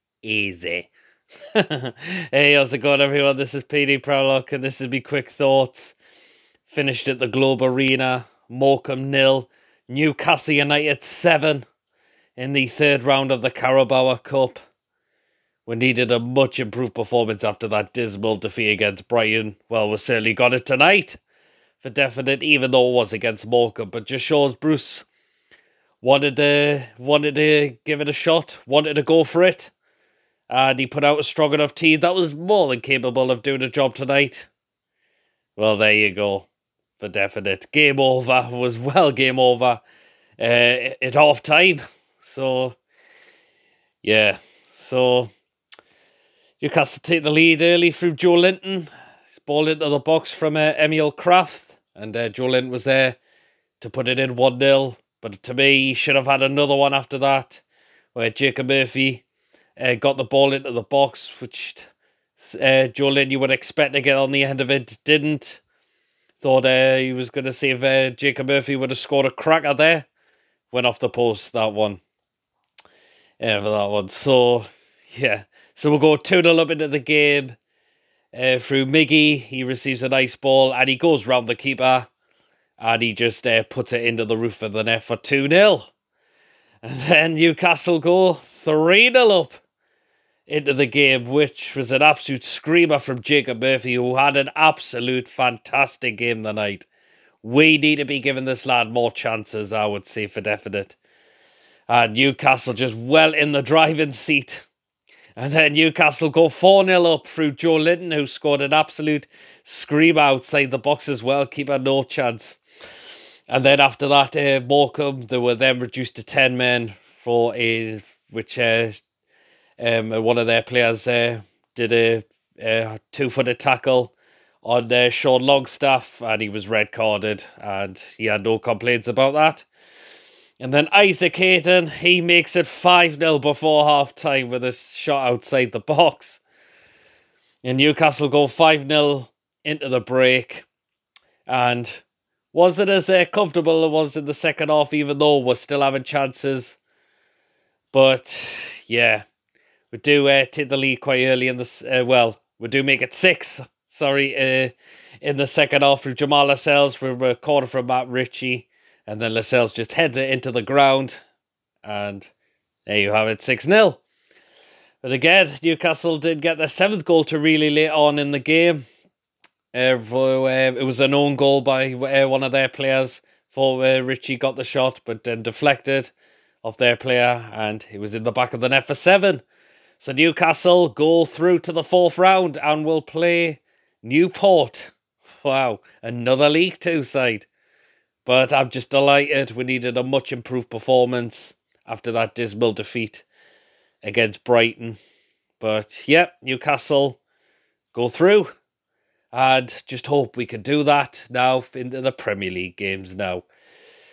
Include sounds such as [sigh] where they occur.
easy. [laughs] hey, how's it going, everyone? This is PD Proudlock, and this is me quick thoughts. Finished at the Globe Arena, Morecambe nil, Newcastle United seven in the third round of the Carabao Cup. We needed a much improved performance after that dismal defeat against Brighton. Well, we certainly got it tonight for definite, even though it was against Morecambe. But just shows Bruce wanted to wanted to give it a shot, wanted to go for it, and he put out a strong enough team that was more than capable of doing a job tonight. Well, there you go, for definite. Game over [laughs] was well game over uh, at half time. So, yeah, so Newcastle take the lead early through Joelinton. He's ball into the box from uh, Emil Krafth, and uh, Joelinton was there to put it in 1 0. But to me, he should have had another one after that, where Jacob Murphy uh, got the ball into the box, which uh, Joelinton you would expect to get on the end of it, didn't. Thought uh, he was going to see if uh, Jacob Murphy would have scored a cracker there. Went off the post, that one. Yeah, for that one. So, yeah. So we'll go 2 0 up into the game. Uh, through Miggy, he receives a nice ball and he goes round the keeper and he just uh, it into the roof of the net for 2 0. And then Newcastle go 3 0 up into the game, which was an absolute screamer from Jacob Murphy, who had an absolute fantastic game tonight. We need to be giving this lad more chances, I would say, for definite. And Newcastle just well in the driving seat. And then Newcastle go 4 0 up through Joelinton, who scored an absolute scream outside the box as well. Keeper no chance. And then after that, uh, Morecambe, they were then reduced to 10 men for a, which uh, um, one of their players uh, did a, a two footed tackle on uh, Sean Longstaff and he was red carded and he had no complaints about that. And then Isaac Hayden, he makes it 5 0 before half time with a shot outside the box. And Newcastle go 5 0 into the break. And was it as uh, comfortable as it was in the second half, even though we're still having chances? But yeah, we do uh, take the lead quite early in this. Uh, well, we do make it six. Sorry, uh, in the second half through Jamal Lascelles. We're a corner from Matt Ritchie. And then Lascelles just heads it into the ground. And there you have it, 6 0. But again, Newcastle did get their seventh goal to really late on in the game. Uh, uh, it was an own goal by uh, one of their players for Ritchie got the shot, but then deflected off their player, and he was in the back of the net for seven. So Newcastle go through to the fourth round and will play Newport. Wow, another League Two side. But I'm just delighted we needed a much improved performance after that dismal defeat against Brighton. But yeah, Newcastle go through. And just hope we can do that now into the Premier League games now.